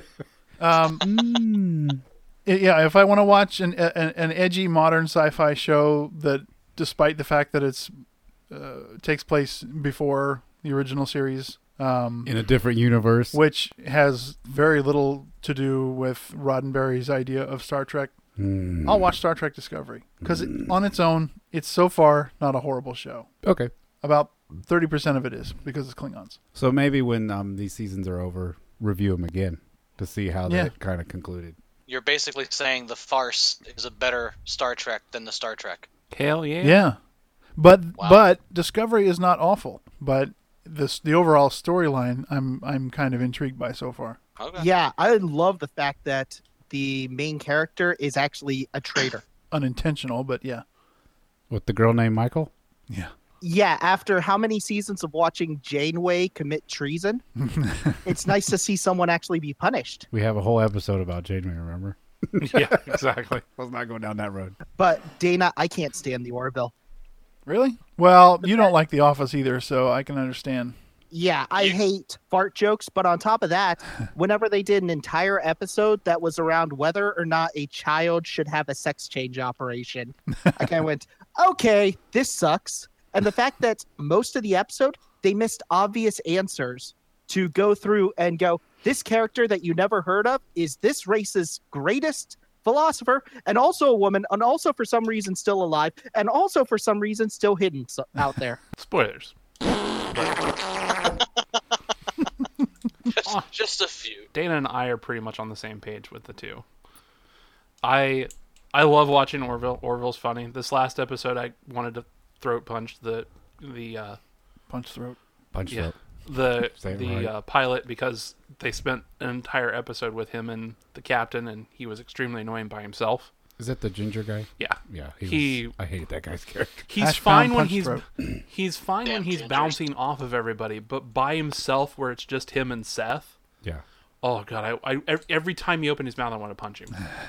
um, i- yeah, if I want to watch an, an an edgy modern sci-fi show that, despite the fact that it's uh, takes place before the original series, um, In a different universe. which has very little to do with Roddenberry's idea of Star Trek, I'll watch Star Trek Discovery because it, on its own, it's so far not a horrible show. Okay. About thirty percent of it is because it's Klingons. So maybe when um, these seasons are over, review them again to see how Yeah. that kind of concluded. You're basically saying the farce is a better Star Trek than the Star Trek. Hell yeah. Yeah, but Wow. but Discovery is not awful. But this the overall storyline I'm I'm kind of intrigued by so far. Okay. Yeah, I love the fact that the main character is actually a traitor. Unintentional, but yeah, With the girl named Michael? yeah. Yeah, after how many seasons of watching Janeway commit treason, it's nice to see someone actually be punished. We have a whole episode about Janeway, remember? yeah, exactly. Let's not go down that road. But Dana, I can't stand the Orville. Really? Well, you don't like The Office either, so I can understand. Yeah, I You- hate fart jokes, but on top of that, whenever they did an entire episode that was around whether or not a child should have a sex change operation, I kind of went, okay, this sucks. And the fact that most of the episode, they missed obvious answers to go through and go, this character that you never heard of is this race's greatest philosopher and also a woman and also for some reason still alive and also for some reason still hidden so- out there. Spoilers. Just, just a few. Dana and I are pretty much on the same page with the two. I I love watching Orville. Orville's funny. This last episode, I wanted to throat punch the the uh, Punch throat. Punch yeah throat. the Say it the right. uh, pilot because they spent an entire episode with him and the captain, and he was extremely annoying by himself. Is that the ginger guy? Yeah, Yeah. He. He- was- I hated that guy's character. He's Ash fine Pound when punch he's throat. he's fine Damn when he's gingers. bouncing off of everybody, but by himself where it's just him and Seth. Yeah. Oh god, I, I ev- every time he opened his mouth, I want to punch him.